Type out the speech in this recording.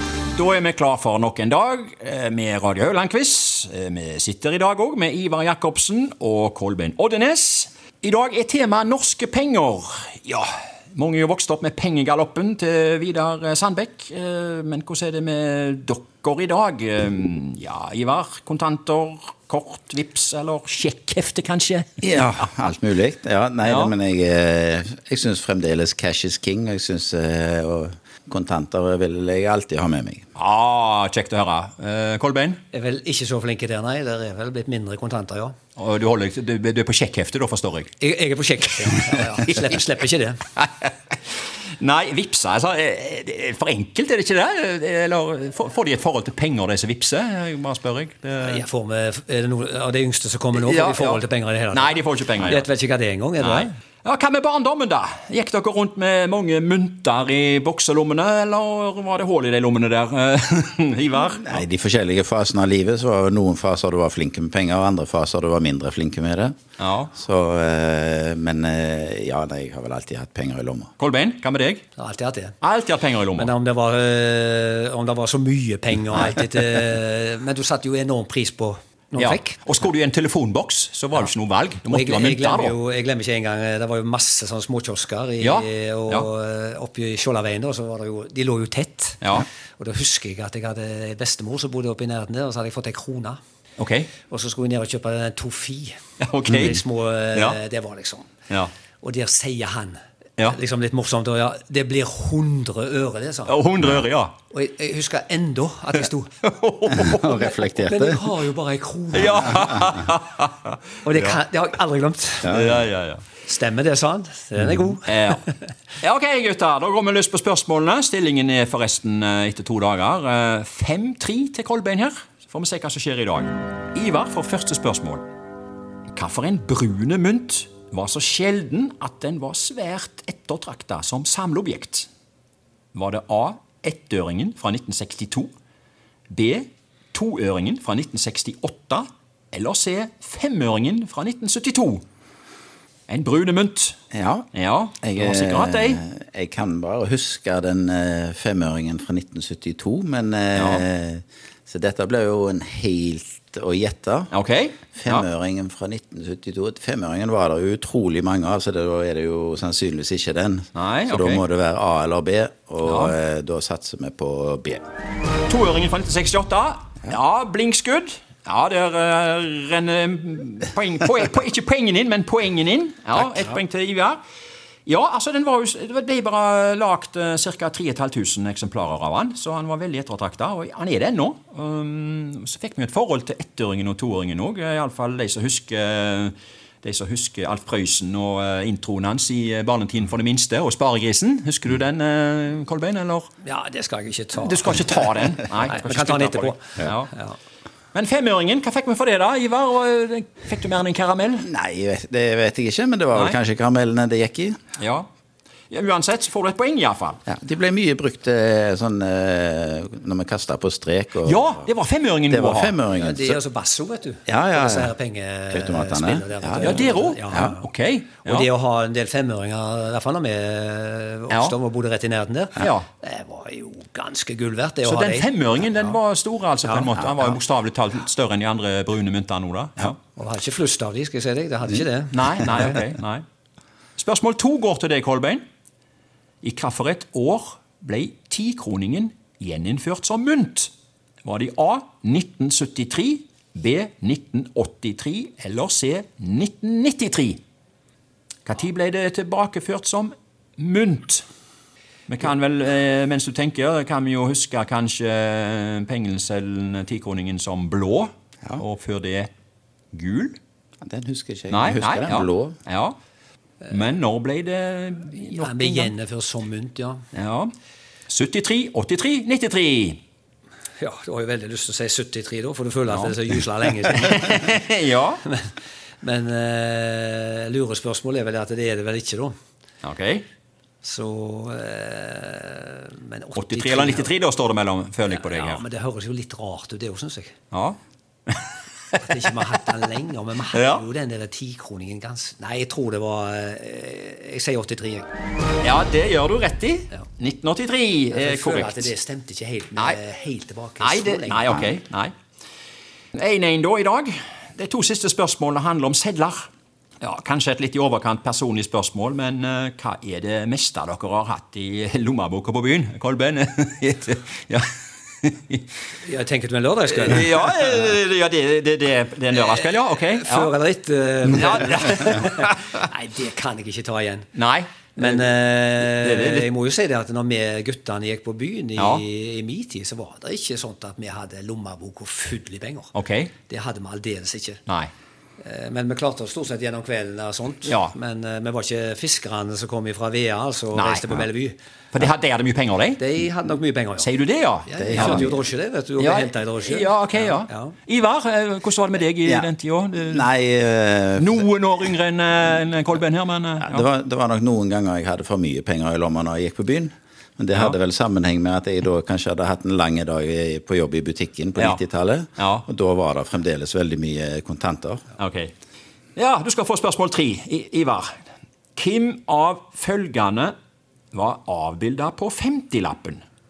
Da er vi klar for nok en dag eh, med Radio Haugland-quiz. Eh, Vi sitter i dag òg med Ivar Jacobsen og Kolbein Oddenes. I dag er temaet norske penger. Ja, mange er jo vokst opp med pengegaloppen til Vidar Sandbekk. eh, Men hvordan er det med dere i dag? Eh, Ja, Ivar. Kontanter, kort, vips eller sjekkhefte, kanskje? Ja, alt mulig. Ja, nei, Ja. men jeg, eh, jeg syns fremdeles cash is king. og Jeg synes, eh, og kontanter vil jeg alltid ha med meg. Ah, kjekt å høre. Eh, Kolbein, Er vel ikke så flink i det, nei. Det er vel blitt mindre kontanter, ja. og du, holder, du, du er på sjekkhefte, da, forstår jeg? Jeg, jeg er på sjekk. Ja, ja, ja. Slipper, slipper ikke det. Nei, vipsa altså, eh, det er For enkelt, er det ikke det? Eller får får de et forhold til penger, de som vipser? Jeg bare spør, jeg. Det- Jeg får med, er det noe av de yngste som kommer nå, får Ja, de forhold ja. til penger i det hele Nei, de får ikke penger. Vet vel ikke hva det er engang? er det Nei. det? Ja, Hva med barndommen, da? Gikk dere rundt med mange mynter i bokselommene, eller var det hull i de lommene der, eh, Ivar? Nei, I de forskjellige fasene av livet så var det noen faser du var flinke med penger, og andre faser du var mindre flinke med det. Ja. Så, eh, men eh, ja, nei, jeg har vel alltid hatt penger i lomma. Kolbein, hva med deg? Jeg har alltid hatt det. Alltid hatt penger i Men eh, lomma. om det var, øh, om det var så mye penger og alt dette øh, Men du satte jo enorm pris på når du Ja. fikk. Og skulle du i en telefonboks, så var det ikke noe valg. Du Og måtte Jeg, jo ha jeg, mynter, glemmer da. jo, jeg glemmer ikke engang øh, Det var jo masse sånne småkiosker i, Ja, og ja. øh, oppe i Skjoldaveien. da, så var det jo- De lå jo tett. Ja. Og da husker jeg at jeg hadde en bestemor som bodde oppe i nærheten der, og så hadde jeg fått ei krone. Ok. Og så skulle jeg ned og kjøpe en Tofi. Ja, ok. De små, eh, Ja. Det var liksom. Ja. Og der sier han, Ja. liksom litt morsomt, og ja, det blir 100 øre, det, sa han. Og 100 øre, ja. Og jeg, jeg husker enda at jeg sto Og Men jeg reflekterte. har jo bare ei krone. Ja. Og det, kan, det har jeg aldri glemt. ja, Mm. ja, ja. Stemmer det, sa han. Den er god. Ja. ja, ok gutter, da går vi løs på spørsmålene. Stillingen er forresten eh, etter to dager eh, 5-3 til Kolbein her. Så får vi se hva som skjer i dag. Ivar får første spørsmål. Hvilken brune mynt var så sjelden at den var svært ettertrakta som samleobjekt? Var det A. Ettøringen fra 1962? B. Toøringen fra 1968? Eller C. Femøringen fra 1972? En brune mynt. Ja. Ja, Jeg, du har sikkert hatt ei. eh, jeg kan bare huske den eh, femøringen fra 1972, men eh, Så dette ble jo en helt å gjette. Ok. Ja. Femøringen fra 1972. Femøringen var det jo utrolig mange av, så det- da er det jo sannsynligvis ikke den. Nei, så ok. da må det være A eller B, og Ja. eh, da satser vi på B. Toøringen fra 1968. Ja, blinkskudd. Ja, der eh, renner poeng, poeng, poeng, ikke poengene inn, men poengene inn. Ja, Ett poeng til Ivar. Ja, altså den var jo, s- Det ble bare lagd ca. 3500 eksemplarer av han, så han var veldig ettertrakta. Og han er det ennå. Um, så fikk vi jo et forhold til ettøringen og eh, toøringen òg. Iallfall de som husker eh, de som husker Alf Prøysen og eh, introen hans i eh, 'Barnetiden for det minste' og 'Sparegrisen'. Husker du den, eh, Kolbein? eller? Ja, det skal jeg ikke ta. Du skal ikke ta den. Nei, Nei, du skal vi ikke kan ta den spytte på etterpå. deg. Ja. Ja. Men femøringen, hva fikk vi for det, da, Ivar? Og, eh, Fikk du mer enn en karamell? Nei, jeg vet- det vet jeg ikke, men det var vel Nei. kanskje karamellene det gikk i. Ja. ja. Uansett så får du et poeng, iallfall. Ja, de ble mye brukt eh, sånn eh, når vi kasta på strek og Ja, det var femøringen Det du må ha. var Ja, femøringen. det er så- altså basso, vet du. Ja, ja, Disse ja. her pengespillene. Automatene. der, vet Ja, du. Ja, dere òg? Ja. Ok. Og det Ja. å ha en del femøringer, i hvert fall da vi eh, vokste opp og bodde rett i nærheten der, Ja. det var jo ganske gull verdt. det å Så ha den de. femøringen den var stor, altså, på en måte. Han var jo bokstavelig talt større enn de andre brune myntene nå, da. Ja. Og vi hadde ikke flust av de, skal jeg si deg. Det hadde ikke det. Nei, nei, ok. Nei. Spørsmål to går til deg, Kolbein. I hvilket år ble tikroningen gjeninnført som mynt? Var det i A 1973, B 1983 eller C 1993? Når ble det tilbakeført som mynt? Vi kan vel, eh, mens du tenker, kan vi jo huske kanskje eh, pengeseddelen, tikroningen, som blå, Ja. og før det gul. Den husker ikke jeg. Nei, jeg husker nei, den ja. blå. Ja. Men når ble det nok Han ble en gang? gjennomført som mynt, ja. Ja. 73, 83, 93. Ja, Du har jo veldig lyst til å si 73, da, for du føler at det er så gysla lenge siden. ja. Men eh, lurespørsmålet er vel at det er det vel ikke, da. Ok. Så eh, Men 83 eller 93, da står det mellom, føler jeg på deg Ja, her. men det høres jo litt rart ut, det òg, syns jeg. Ja. At ikke vi har hatt den lenger. Men vi hadde Ja. jo den der tikroningen ganske Nei, jeg tror det var eh, Jeg sier 83, jeg. Ja, det gjør du rett i. Ja. 1983 er Jeg føler at korrekt. det stemte ikke helt med Nei. helt tilbake. Nei, så det, lenge. nei, ok. Nei. 1-1 da i dag. De to siste spørsmålene handler om sedler. Ja, Kanskje et litt i overkant personlig spørsmål, men eh, hva er det meste dere har hatt i lommeboka på byen? Kolben? ja. Jeg tenker du en lørdagskveld? Ja, eh, ja, det, det, det, det er en lørdagskveld, ja? Ok. Ja. Før eller etter? eh, Ja. Nei, det kan jeg ikke ta igjen. Nei. Men eh, det- det- det- jeg må jo si det at når vi guttene gikk på byen i, Ja. i min tid, så var det ikke sånn at vi hadde lommeboka full i penger. Ok. Det hadde vi aldeles ikke. Nei. Eh, Men vi klarte oss stort sett gjennom kvelden og sånt. Ja. Men eh, vi var ikke fiskerne som kom fra Vea, altså og Nei. reiste på Bellevue. For de hadde, de hadde mye penger, de? De hadde nok mye penger, ja. Sier du det, ja? Ja, de kjørte jo drosje, det, vet du. Og Ja, ja. henta i drosje. ja, ok, ja. Ja. Ivar, eh, hvordan var det med deg i Ja. den tida? Nei, eh, Noen år yngre enn en Kolben her, men eh, Ja, ja. det, var, det var nok noen ganger jeg hadde for mye penger i lomma når jeg gikk på byen. Men det hadde vel sammenheng med at jeg da kanskje hadde hatt en lang dag i- på jobb i butikken på Ja. 90-tallet. Ja. Og da var det fremdeles veldig mye kontanter. Ok. Ja, du skal få spørsmål tre, I- Ivar. Hvem av følgende var avbilda på 50-lappen?